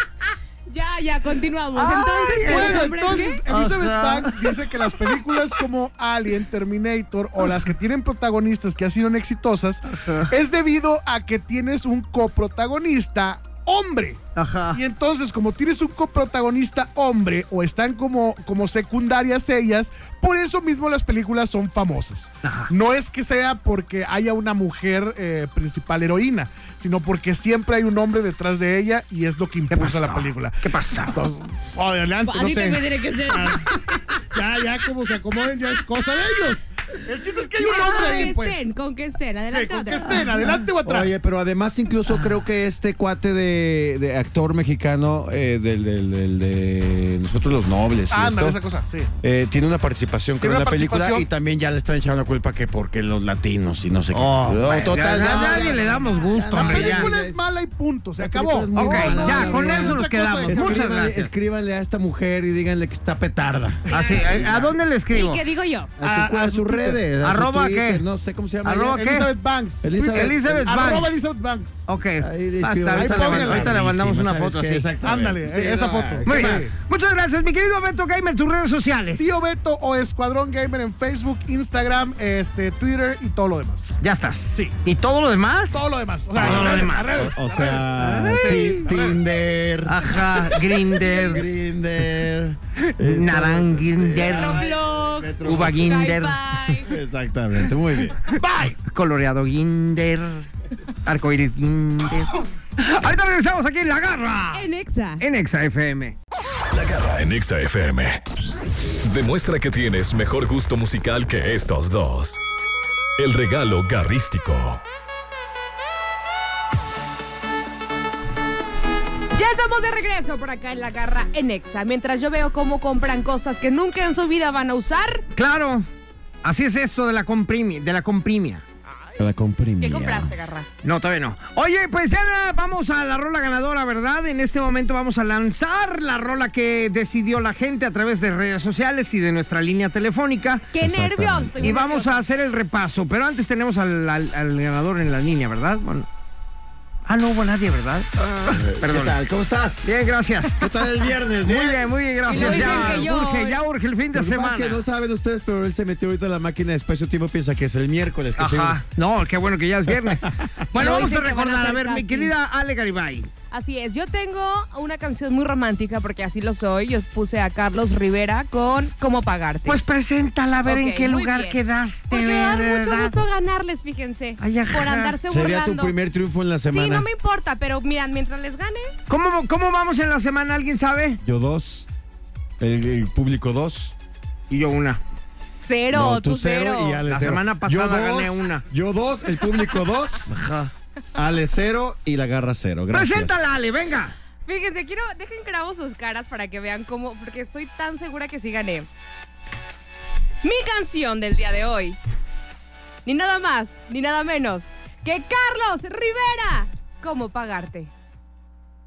Ya, ya, continuamos. Ay, Entonces, ¿con los Bueno, hombres entonces, qué? Elizabeth Ajá. Banks dice que las películas como Alien, Terminator o las que tienen protagonistas que han sido exitosas es debido a que tienes un coprotagonista hombre. Ajá. Y entonces, como tienes un coprotagonista hombre o están como, como secundarias ellas, por eso mismo las películas son famosas. No es que sea porque haya una mujer eh, principal heroína, sino porque siempre hay un hombre detrás de ella y es lo que impulsa la película. ¿Qué pasa? Entonces, oh, adelante, no Así sé. también tiene que ser. Ya, ya, como se acomoden, ya es cosa de ellos. El chiste es que hay un Ah, hombre que ahí, pues. estén, con que estén, Que, adelante. con que atrás. estén, adelante o atrás. Oye, pero además incluso creo que este cuate de, de actor mexicano eh, del, del- del- de Nosotros los Nobles. y Ah, ándale, esto, esa cosa, sí. eh, tiene una participación creo, Tiene en una la película participación. y también ya le están echando la culpa que porque los latinos y no sé qué. Oh, No, bueno, total, ya, no, ya, ya, nadie ya, le ya, damos gusto, La hombre. ya. película es mala y punto, se La acabó. película es muy Ok, mala, ya, no, con no, eso no. nos otra cosa, quedamos. es que Muchas Escríbanle, gracias. escríbanle a esta mujer y díganle que está petarda. Así, Ah, ¿A a dónde le ¿Y escribo? qué digo yo? A, su- A- a a sus su Twitter. redes. a su ¿Arroba Twitter, qué? No sé cómo se llama. ¿Arroba ella. qué? Elizabeth Banks. Elizabeth- Elizabeth Arroba Banks. Elizabeth Banks. Ok, Ahí le basta, escribo, ahorita, Ahí le, póngale. ahorita le mandamos una ¿sabes foto eh, qué? así. Exactamente. Ándale, Sí, esa no, foto. ¿qué Muy eh, ¿Qué más? bien. Muchas gracias, mi querido Beto Gamer, tus redes sociales. Tío Beto o Escuadrón Gamer en Facebook, Instagram, este, Twitter y todo lo demás. Ya estás. Sí. ¿Y todo lo demás? Todo lo demás. O sea, Todo lo redes, demás. redes, O redes. sea, ti- Tinder, Ajá, Grinder, Grinder, eh, Naranginder, Metroflog, Uva Ginder, Hi-Fi. Exactamente, muy bien. Bye. Coloreado Ginder, Arcoiris Ginder. Ahorita regresamos aquí en La Garra, En Exa. en Exa FM. La garra en Exa FM. Demuestra que tienes mejor gusto musical que estos dos. El regalo garrístico. Ya estamos de regreso por acá en la garra en Exa. Mientras yo veo cómo compran cosas que nunca en su vida van a usar. Claro, así es esto de la, comprimi- de la comprimia. La comprimía. ¿Qué compraste, garra? No, todavía no. Oye, pues ya vamos a la rola ganadora, ¿verdad? En este momento vamos a lanzar la rola que decidió la gente a través de redes sociales y de nuestra línea telefónica. ¡Qué Exactamente. nervios! Estoy muy Y vamos nerviosa. a hacer el repaso, pero antes tenemos al, al- al ganador en la línea, ¿verdad? Bueno. Ah, no hubo nadie, ¿verdad? Eh, ¿Qué tal? ¿Cómo estás? Bien, gracias. ¿Qué tal el viernes? Muy bien, muy bien, Y gracias. luego Ya dicen que yo- urge, ya urge el fin de Lo Pues, que pasa semana. es que no saben ustedes, pero él se metió ahorita en la máquina de espacio-tiempo piensa que es el miércoles. Que Ajá. No, qué bueno que ya es viernes. Bueno, Luego vamos a dicen que van a recordar, a hacer ver, mi casting. querida Ale Garibay. Así es, yo tengo una canción muy romántica porque así lo soy. Yo puse a Carlos Rivera con ¿Cómo pagarte? Pues preséntala, a ver en Ok, qué muy lugar bien. quedaste, porque me da mucho ¿verdad? gusto ganarles, fíjense. Ay, ajá. por andarse se- Sería tu burlando. primer triunfo en la semana. Sí, no me importa, pero miran, mientras les gane, ¿Cómo, ¿Cómo vamos en la semana? ¿Alguien sabe? Yo dos, el, el público dos. Y yo una. cero, No, tú, cero. y Ale La cero. semana pasada gané una. Yo dos, el público dos. Ajá. Ale cero y la garra cero. Gracias. Preséntala, Ale, venga. Fíjense, quiero, dejen grabo sus caras para que vean cómo, porque estoy tan segura que sí gané. Mi canción del día de hoy, ni nada más, ni nada menos, que Carlos Rivera, ¿cómo pagarte?